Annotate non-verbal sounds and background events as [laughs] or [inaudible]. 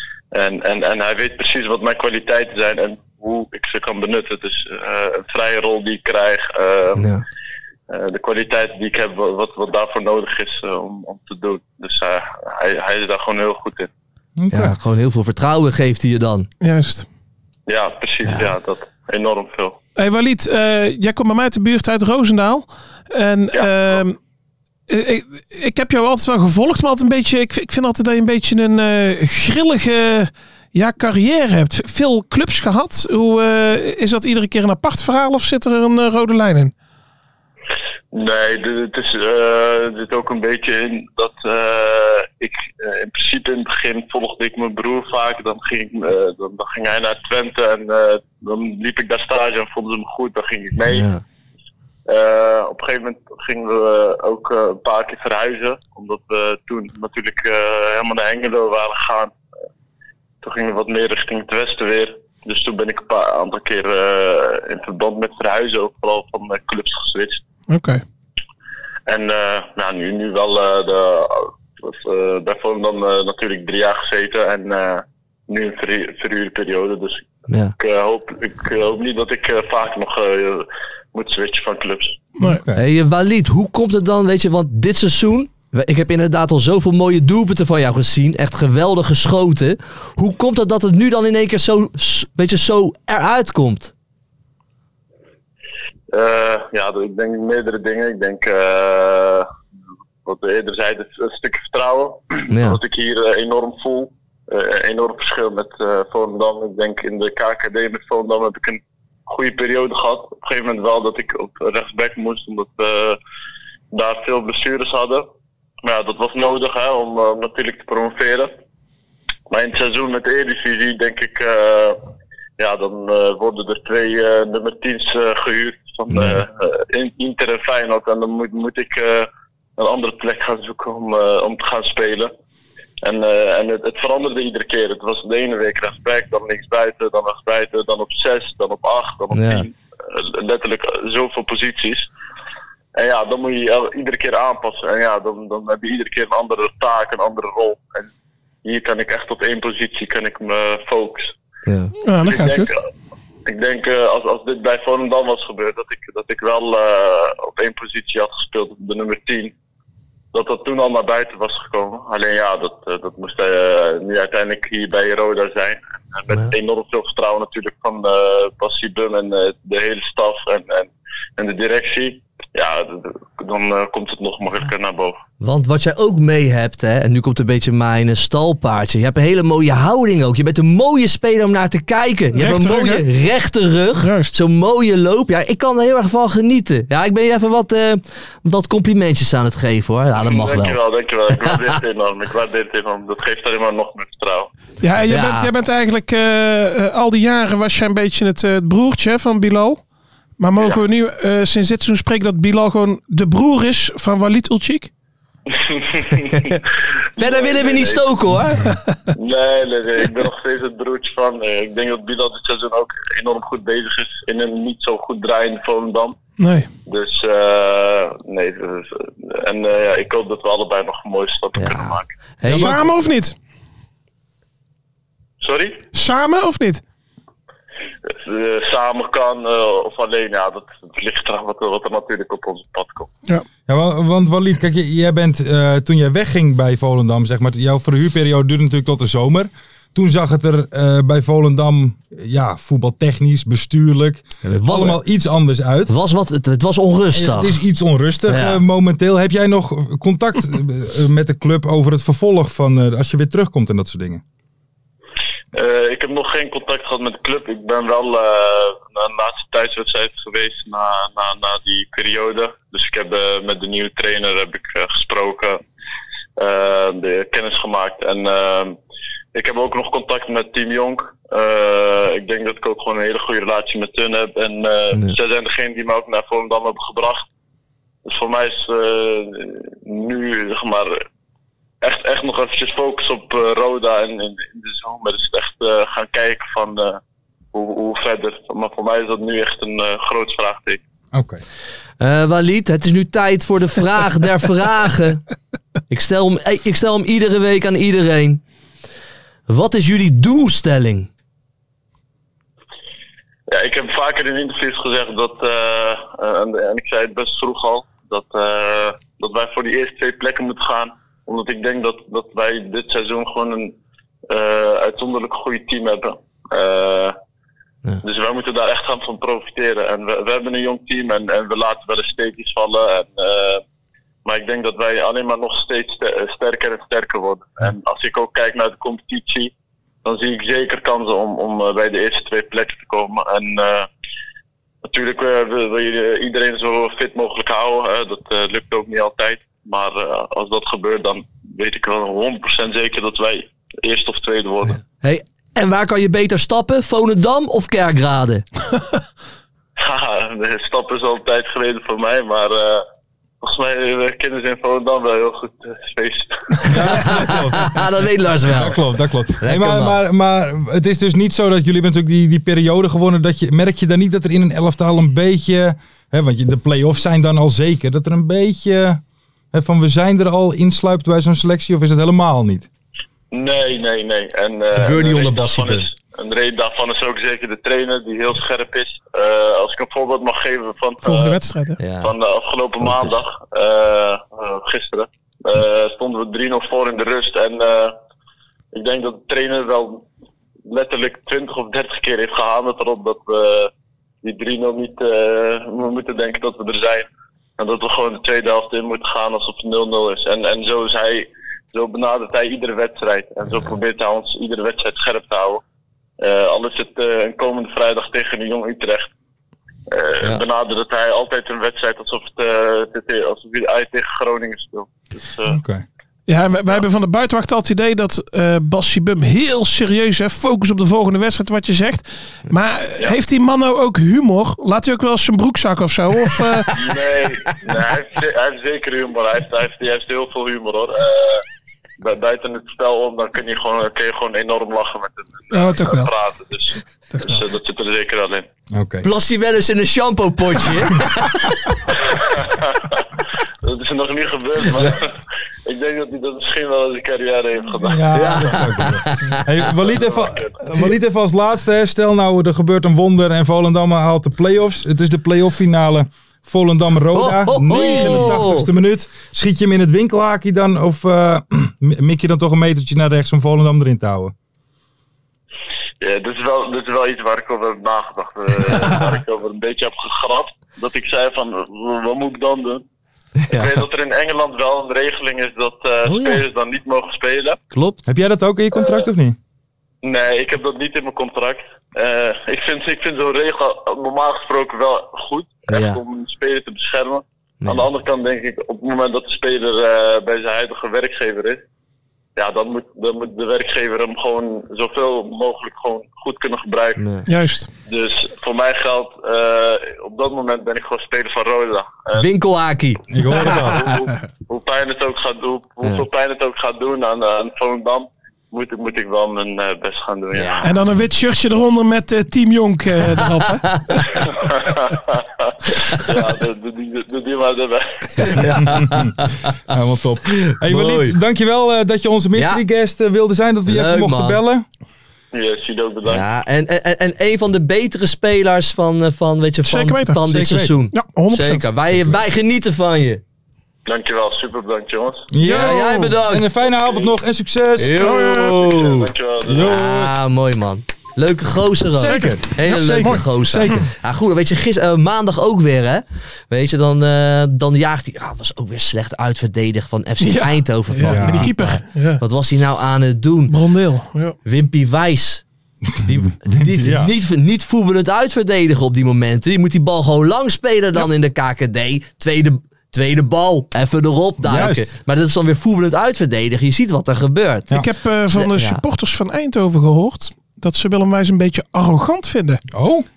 en, en, en hij weet precies wat mijn kwaliteiten zijn en hoe ik ze kan benutten. Dus eh, een vrije rol die ik krijg, eh, Ja. eh, de kwaliteiten die ik heb, wa- wat, wat daarvoor nodig is eh, om, om te doen. Dus eh, hij, hij is daar gewoon heel goed in. Oké. Ja, gewoon heel veel vertrouwen geeft hij je dan. Juist. Ja, precies. Ja, dat enorm veel. Hey Walid, eh, jij komt bij mij uit de buurt uit Roosendaal. En Ja, ehm, eh, ik, ik heb jou altijd wel gevolgd, maar altijd een beetje, ik, vind- ik vind altijd dat je een beetje een eh, grillige ja, carrière hebt. Veel clubs gehad. Hoe, eh, is dat iedere keer een apart verhaal of zit er een eh, rode lijn in? Nee, dit- het is, eh, dit ook een beetje in dat eh, ik eh, in principe in het begin volgde ik mijn broer vaak. Dan ging, ik, eh, dan, dan ging hij naar Twente en eh, dan liep ik daar stage en vonden ze me goed. Dan ging ik mee. Ja. Eh, op een gegeven moment gingen we ook eh, een paar keer verhuizen. Omdat we toen natuurlijk eh, helemaal naar Engelo waren gegaan. Toen gingen we wat meer richting het westen weer. Dus toen ben ik een paar aantal keer eh, in verband met verhuizen ook vooral van eh, clubs geswitcht. Oké. En eh, nou, nu, nu wel eh, de, eh, bij Volendam eh, natuurlijk drie jaar gezeten en eh, nu een verhu- verhuurperiode. Dus Ja. ik, eh, hoop, ik eh, hoop niet dat ik eh, vaak nog eh, moet switchen van clubs. Hey, eh, Walid, hoe komt het dan, weet je, want dit seizoen, we- ik heb inderdaad al zoveel mooie doelpunten van jou gezien, echt geweldig geschoten. Hoe komt het dat het nu dan in één keer zo, s- weet je, zo eruit komt? Eh, ja, ik denk meerdere dingen. Ik denk, eh, wat we eerder zeiden, een stuk vertrouwen. Ja. Wat ik hier eh, enorm voel. Eh, enorm verschil met eh Volendam. Ik denk in de KKD met Volendam heb ik een goede periode gehad. Op een gegeven moment wel dat ik op rechtsback moest, omdat we daar veel blessures hadden. Maar ja, dat was nodig hè, om eh, om natuurlijk te promoveren. Maar in het seizoen met de Eredivisie denk ik, eh, ja, dan eh, worden er twee eh, nummer 10's eh, gehuurd van eh, eh, In- Inter en Feyenoord. En dan moet, moet ik eh, een andere plek gaan zoeken om, eh, om te gaan spelen. En, eh, en het, het veranderde iedere keer. Het was de ene week rechtsback, dan linksbuiten, dan rechtsbuiten, dan op zes, dan op acht, dan op Ja. tien. Eh, letterlijk eh, zoveel posities. En ja, dan moet je je el- iedere keer aanpassen. En ja, dan, dan heb je iedere keer een andere taak, een andere rol. En hier kan ik echt op één positie kan ik me focussen. Ja. Nou, dat Ik gaat denk, goed. eh, Ik denk eh, als, als dit bij Volendam was gebeurd, dat ik, dat ik wel eh, op één positie had gespeeld, op de nummer 10. Dat dat toen al naar buiten was gekomen. Alleen ja, dat, eh, dat moest eh, nu uiteindelijk hier bij Roda zijn. En met enorm veel eh, vertrouwen natuurlijk van eh Bas Siebum en eh, de hele staf en, en, en de directie. ja, d- d- dan eh, komt het nog makkelijker naar boven. Want wat jij ook mee hebt, hè, en nu komt een beetje mijn eh, stalpaardje. Je hebt een hele mooie houding ook. Je bent een mooie speler om naar te kijken. Je hebt een Rechterrug, mooie rechte rug. Juist. Zo'n mooie loop. Ja, ik kan er heel erg van genieten. Ja, ik ben je even wat, eh, wat complimentjes aan het geven hoor. Ja, Ah, dat mag wel. dankjewel, dankjewel. Ik waardeer het enorm. Ik waardeer het enorm. Dat geeft alleen maar nog meer vertrouwen. Ja, en jij, Ja. Bent, jij bent eigenlijk eh, eh, al die jaren was jij een beetje het, eh, het broertje hè, van Bilal. Maar mogen we nu eh, sinds dit seizoen spreken dat Bilal gewoon de broer is van Walid Ulchik? [laughs] Verder willen we niet stoken hoor. Nee, nee, nee, ik ben nog steeds het broertje van. eh, Ik denk dat Bilal dit seizoen ook enorm goed bezig is in een niet zo goed draaiende Volendam. Nee. Dus eh nee, dus, eh, en eh, ja, ik hoop dat we allebei nog mooie stappen Ja. kunnen maken. Hey, Samen of niet? Sorry? Samen of niet? Eh, samen kan eh, of alleen, ja, dat, dat ligt eraan wat, wat er natuurlijk op ons pad komt. Ja, wa- want Walid, kijk, j- jij bent, eh, toen jij wegging bij Volendam, zeg maar, jouw verhuurperiode duurde natuurlijk tot de zomer. Toen zag het er eh, bij Volendam, ja, voetbaltechnisch, bestuurlijk, was- allemaal iets anders uit. Het was, wat, het, het was onrustig. Het is iets onrustig Ja. eh, momenteel. Heb jij nog contact eh, met de club over het vervolg van eh, als je weer terugkomt en dat soort dingen? Eh, ik heb nog geen contact gehad met de club. Ik ben wel eh naar een laatste thuiswedstrijd geweest na, na, na die periode. Dus ik heb eh, met de nieuwe trainer heb ik, eh, gesproken, eh, de kennis gemaakt. En eh, ik heb ook nog contact met Team Jong. Eh, ik denk dat ik ook gewoon een hele goede relatie met hun heb. En eh, Nee. zij zijn degene die me ook naar Volendam hebben gebracht. Dus voor mij is eh, nu, zeg maar, echt, echt nog eventjes focus op eh, Roda en in, in de zomer. Dus echt eh, gaan kijken van eh, hoe, hoe verder. Maar voor mij is dat nu echt een eh, groot vraagteken. Oké. Eh, Walid, het is nu tijd voor de vraag [laughs] der vragen. Ik stel, hem, eh, ik stel hem iedere week aan iedereen. Wat is jullie doelstelling? Ja, ik heb vaker in interviews gezegd dat, eh, eh, en, en ik zei het best vroeg al, dat, eh, dat wij voor die eerste twee plekken moeten gaan. Omdat ik denk dat, dat wij dit seizoen gewoon een eh, uitzonderlijk goede team hebben. Eh, Dus wij moeten daar echt gaan van profiteren. En we, we hebben een jong team en, en we laten wel eens steekjes vallen. En, eh, maar ik denk dat wij alleen maar nog steeds ste- eh, sterker en sterker worden. En als ik ook kijk naar de competitie, dan zie ik zeker kansen om, om eh, bij de eerste twee plekken te komen. En eh, natuurlijk eh, wil, wil je iedereen zo fit mogelijk houden. hè. Dat eh, lukt ook niet altijd. Maar eh, als dat gebeurt, dan weet ik wel 100% zeker dat wij eerste of tweede worden. Hey, en waar kan je beter stappen? Volendam of Kerkrade? [laughs] [laughs] Ja, de stap is al een tijd geleden voor mij, maar eh, volgens mij eh, kennen ze in Volendam wel heel goed eh, feest. Haha, dat weet Lars wel. Dat klopt, dat klopt. Hey, maar, man. maar, maar het is dus niet zo dat jullie hebben natuurlijk die, die periode gewonnen. Dat je, merk je dan niet dat er in een elftal een beetje, hè, want je, de play-offs zijn dan al zeker, dat er een beetje hè, van we zijn er al insluipt bij zo'n selectie of is het helemaal niet? Nee, nee, nee. En, eh, Gebeurt een niet reden onder daarvan Bassie is- Een reden daarvan is ook zeker de trainer, die heel scherp is. Eh, als ik een voorbeeld mag geven van... eh, Volgende wedstrijd, hè? Ja. Van de afgelopen maandag, eh, eh, gisteren, eh, stonden we 3-0 voor in de rust. En eh, ik denk dat de trainer wel letterlijk 20 of 30 keer heeft gehamerd erop dat we die 3-0 niet eh, we moeten denken dat we er zijn. En dat we gewoon de tweede helft in moeten gaan alsof het 0-0 is. En, en zo, is hij, zo benadert hij iedere wedstrijd. En zo probeert hij ons iedere wedstrijd scherp te houden. Eh, al is het eh, een komende vrijdag tegen de Jong Utrecht. Eh Ja. Benadert hij altijd een wedstrijd alsof, het, eh, het- alsof hij tegen Groningen speelt. Dus, eh, Oké. Ja, wij, wij hebben van de buitenwacht al het idee dat eh Bas Sibum heel serieus hè, focus op de volgende wedstrijd, wat je zegt. Maar eh, heeft die man nou ook humor? Laat hij ook wel eens zijn broekzak of zo? Of, [laughs] eh, Nee, nee hij, heeft, ze- hij heeft zeker humor. Hij heeft, hij heeft, hij heeft heel veel humor hoor. Eh, bu- buiten het spel om, dan kun je gewoon, kun je gewoon enorm lachen met hem. en, Oh, eh, toch en wel. praten. Dus, dus, eh, dat zit er zeker wel in. Oké. Plast hij wel eens in een shampoo potje? Dat is nog niet gebeurd, maar [laughs] ik denk dat hij dat misschien wel in zijn carrière heeft gedaan. Ja, dat zou kunnen. Hey, Walid, even, Walid, even als laatste. hè. Stel nou, er gebeurt een wonder en Volendam haalt de play-offs. Het is de play-off finale. Volendam-Roda, Ho, ho, ho. 89ste minuut. Schiet je hem in het winkelhaakje dan? Of eh, mik je dan toch een metertje naar rechts om Volendam erin te houden? [laughs] Ja, dit is, wel, dit is wel iets waar ik over heb nagedacht. eh, waar ik over een beetje heb gegrapt. dat ik zei van, w- wat moet ik dan doen? Ik weet Ja. dat er in Engeland wel een regeling is dat eh, Oh, ja. spelers dan niet mogen spelen. Klopt. Heb jij dat ook in je contract of niet? Nee, ik heb dat niet in mijn contract. Eh, ik vind, ik vind zo'n regel eh, normaal gesproken wel goed. Echt Ja. om een speler te beschermen. Aan de andere kant denk ik, op het moment dat de speler eh, bij zijn huidige werkgever is, ja, dan moet, dan moet de werkgever hem gewoon zoveel mogelijk gewoon goed kunnen gebruiken. Nee. Juist. Dus voor mij geldt, eh, op dat moment ben ik gewoon speler van Roda. En Winkelhaki. Ik hoor het al. hoe, hoe- hoe pijn het ook gaat doen, hoeveel pijn het ook gaat doen aan, aan Volendam, moet, ik- moet ik wel mijn eh, best gaan doen. ja. En dan een wit shirtje eronder met eh, Team Jonk [laughs] eh, erop. hè? ja, doe, doe, die- doe die maar erbij. [laughs] Helemaal top. Hey, Mooi. Walid, dankjewel eh, dat je onze mystery guest eh, wilde zijn. Dat we je even Leuk, mochten man. bellen. Yes, jullie ook bedankt. Ja, en, en, en een van de betere spelers van, eh, van, weet je, van, Zeker weten, van dit zeker seizoen. Ja, 100%. Zeker. Wij, wij genieten van je. Dankjewel, super bedankt jongens. Ja, jij bedankt. En een fijne avond nog en succes. Ja, Yo. dankjewel. Ja, Ah, mooi man. Leuke gozer ook. Zeker. Hele Ja, leuke zeker. gozer. Zeker. Ja, goed, weet je, gisteren maandag ook weer, hè. Weet je, dan, eh, dan jaagt hij... Ah, was ook weer slecht uitverdedigd van FC Ja. Eindhoven. Van. Ja, met die keeper. Ja. Wat was hij nou aan het doen? Brondeel. Ja. Wimpy Wijs. Die, niet, ja. niet, niet voetballend uitverdedigen op die momenten. Die moet die bal gewoon lang spelen dan in de KKD. Tweede, tweede bal. Even erop duiken. Juist. Maar dat is dan weer voetballend uitverdedigen. Je ziet wat er gebeurt. Ik heb eh, van de Ja. supporters van Eindhoven gehoord dat ze Willem Wijs een beetje arrogant vinden. Oh,